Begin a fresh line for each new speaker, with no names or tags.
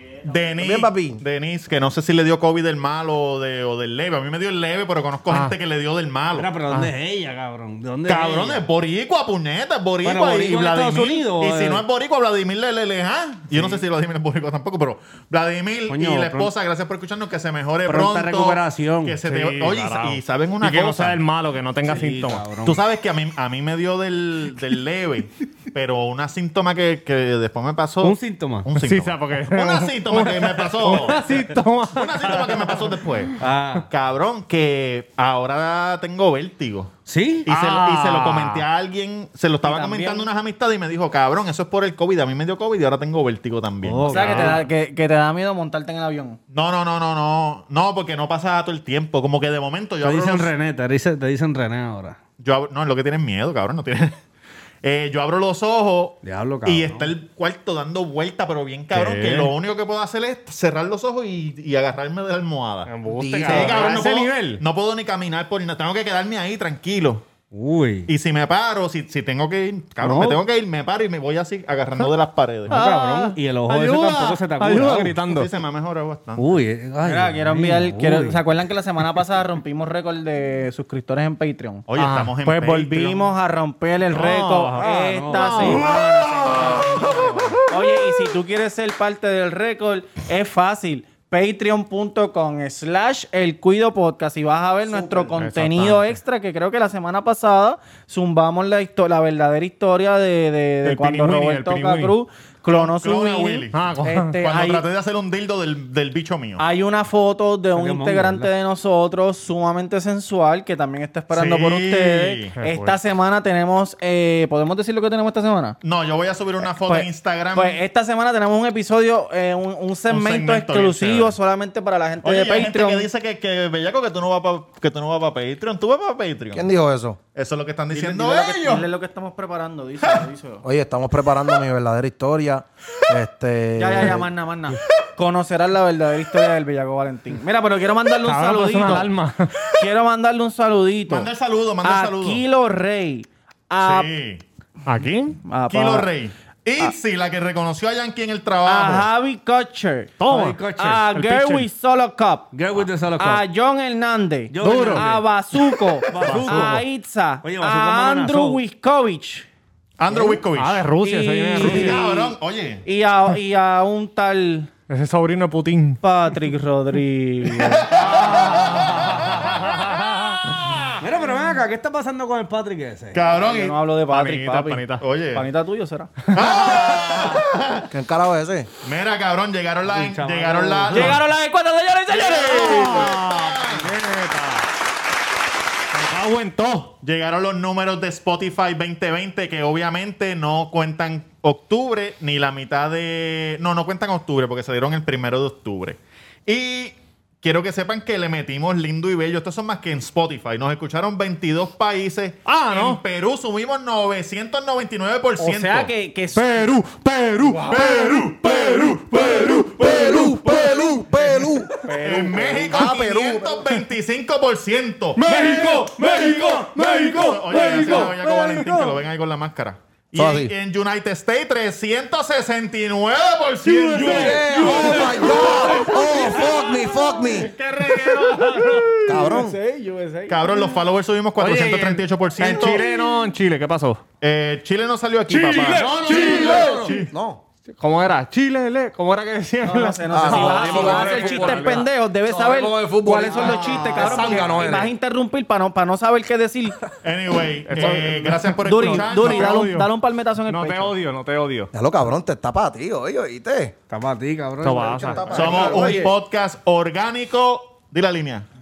Denis,
Bien, papi.
Denis, que no sé si le dio COVID del malo o, de, o del leve. A mí me dio el leve, pero conozco
Ah.
gente que le dio del malo.
Mira, pero ¿dónde es ella, cabrón? ¿De ¿Dónde
Cabrón,
es
es
ella?
boricua, puñeta, es boricua.
Bueno,
y
boricua en
Vladimir.
Estados Unidos,
y si
eh.
no es boricua, Vladimir le, le, le- ah. Yo no sé si Vladimir es boricua tampoco, pero Vladimir
Coño,
y la
pronto-
esposa, gracias por escucharnos, que se mejore
Pronta
pronto.
recuperación.
Que se
Sí,
te- Oye, y sa-
carajo.
y saben una
y que no
cosa.
sea el malo, que no tenga síntomas.
cabrón.
Tú sabes que a mí, a mí me dio del, del leve, pero una síntoma que, que después me pasó.
Un síntoma.
Un
Sí, o sea,
síntoma.
porque-
Una síntoma que me pasó.
Síntomas.
Una síntoma que me pasó después.
Ah.
Cabrón, que ahora tengo vértigo.
¿Sí?
Y, se lo, y se lo
Ah.
comenté a alguien, se lo estaba
Y también-
comentando unas amistades y me dijo, cabrón, eso es por el COVID. A mí me dio COVID y ahora tengo vértigo también.
Oh.
O sea, que te, da, que, que te da miedo montarte en el avión.
No, no, no, no, no. No, porque no pasa todo el tiempo. Como que de momento yo
Te
abro
dicen
los-
René, te dicen, te dicen René ahora.
yo abro- No, es lo que tienes miedo, cabrón. No tienes... Eh, yo abro los ojos
Diablo, cabrón.
y está el cuarto dando vuelta, pero bien cabrón,
¿Qué?
que lo único que puedo hacer es cerrar los ojos y, y agarrarme de la almohada.
Embuste,
Sí,
Sí,
Ah, cabrón.
cabrón,
¿A
no,
ese
puedo,
nivel.
no puedo ni caminar por nada. Tengo que quedarme ahí tranquilo.
Uy.
Y si me paro, si, si tengo que ir, cabrón,
No.
me tengo que ir, me paro y me voy así agarrando de las paredes.
No, cabrón. Y el ojo ese tampoco se te ha curado.
Ah, Sí, Uh, se me ha mejorado bastante.
Uy, eh, ay,
Mira,
Dios
quiero
mío,
enviar. quiero-
uy.
¿Se acuerdan que la semana pasada rompimos récord de suscriptores en Patreon?
Oye,
Ah,
estamos en
Pues
Patreon.
volvimos a romper el
No,
récord
ah,
esta
no.
semana. señores. Oye, y si tú quieres ser parte del récord, es fácil. Patreon.com slash el cuido podcast y vas a ver nuestro contenido
Exactamente.
extra que creo que la semana pasada zumbamos la, histo- la verdadera historia de, de- de
Del
cuando
Pingüini,
Roberto
del Pingüini.
Cacruz clonó su
Clona
Willy.
Willy.
Ah, cu-
Este, Ah,
Cuando
hay,
traté de hacer un dildo del, del bicho mío.
hay una foto de un
Pokémon,
integrante
¿verdad?
de nosotros sumamente sensual que también está esperando
Sí.
por ustedes.
Qué
Esta
fuerte.
semana tenemos, eh, ¿podemos decir lo que tenemos esta semana?
No, yo voy a subir una foto en Instagram.
Pues esta semana tenemos un episodio, eh, un, un segmento,
segmento bien
exclusivo
chévere.
solamente para la gente
Oye,
de
y hay gente
Patreon.
que dice que, que bellaco que tú no vas para que tú no vas para Patreon, tú vas para Patreon.
¿Quién dijo eso?
Eso es lo que están
Dile-
diciendo
dile lo que-
ellos.
dile lo que estamos preparando, dice, dice.
Oye, estamos preparando mi verdadera historia. Este.
Ya, ya, ya, más nada, más nada. Conocerás la verdadera historia del Bellaco Valentín. Mira, pero quiero mandarle un
Cabrón, pero es una
saludito.
alarma.
Quiero mandarle un saludito.
Manda el saludo, manda el
a
saludo.
Kilo Rey. A,
Sí.
¿Aquí?
a-
Kilo
pa-
Rey.
Ah.
Itzy, la que reconoció a Yankee en el
A
trabajo.
Javi Kutcher.
Toma.
Ay, coche,
A
el pitcher.
Gerwin Solo Cup.
Girl with the solo cup.
A John Hernández.
John Duro. Hernández.
A Bazuco.
Bazuco.
a Itza.
Oye, Bazuco
a
me
Andrew
amenazó.
Wiskovich.
Andrew Wiskovich.
Ah, de Rusia, eso viene de
Y-
Rusia.
Cabrón, oye.
Y a, y a un tal
Ese sobrino de Putin.
Patrick Rodríguez.
Mira, pero ven acá, ¿qué está pasando con el Patrick ese?
Cabrón.
Yo
y-
no hablo de Patrick,
Panita,
papi.
panita.
Oye. ¡Ah!
Panita tuyo será.
¿Qué carajo es ese?
Mira, cabrón, llegaron las.
Uy, chaval.
Llegaron las.
Llegaron las encuestas, señores y señores.
Cago en todo.
Llegaron los números de Spotify 2020 que obviamente no cuentan octubre ni la mitad de... No, no cuentan octubre porque se dieron el primero de octubre. Y quiero que sepan que le metimos lindo y bello. Estos son más que en Spotify. Nos escucharon 22 países.
Ah, ¿no?
En Perú subimos 999%.
O sea que, que
Perú, Perú, Perú, Perú, Perú.
Perú, Perú, Perú.
en México
Ah, Perú, Perú.
525%.
México, México, México,
Oye, gracias a
México.
Bellaco Valentín que lo ven ahí con la máscara. Y
Todo así.
en United States, 369%.
Yeah, oh my God. Oh, fuck me, fuck me.
¡Qué reguero!
Cabrón.
USA, USA.
Cabrón, los followers subimos 438%.
En Chile no, en Chile, ¿qué pasó?
Eh, Chile no salió aquí, papá.
No, no, Chile.
No.
¿Cómo era? Chile, le. ¿Cómo era que decían?
No, no sé, no
Ah,
sé. Si
no,
vas,
vimos
si vas a
cómo era
hacer
el fútbol,
chistes
¿verdad?
pendejos, debes
No,
saber
vimos el fútbol.
cuáles son
Ah,
los chistes, cabrón.
qué
porque
zángano eres.
vas a interrumpir para no, para no saber qué decir.
Anyway, eh, gracias por
Duri,
escucharnos.
Duri, dale
odio.
un, dale un palmetazo en el
Ah, No te
pecho.
odio, no te odio.
Ya lo cabrón, te está para ti, oye, oíste.
Está para ti, cabrón.
Esto pasa.
Está pa' ti.
Somos un
Oye,
podcast orgánico. Di la línea.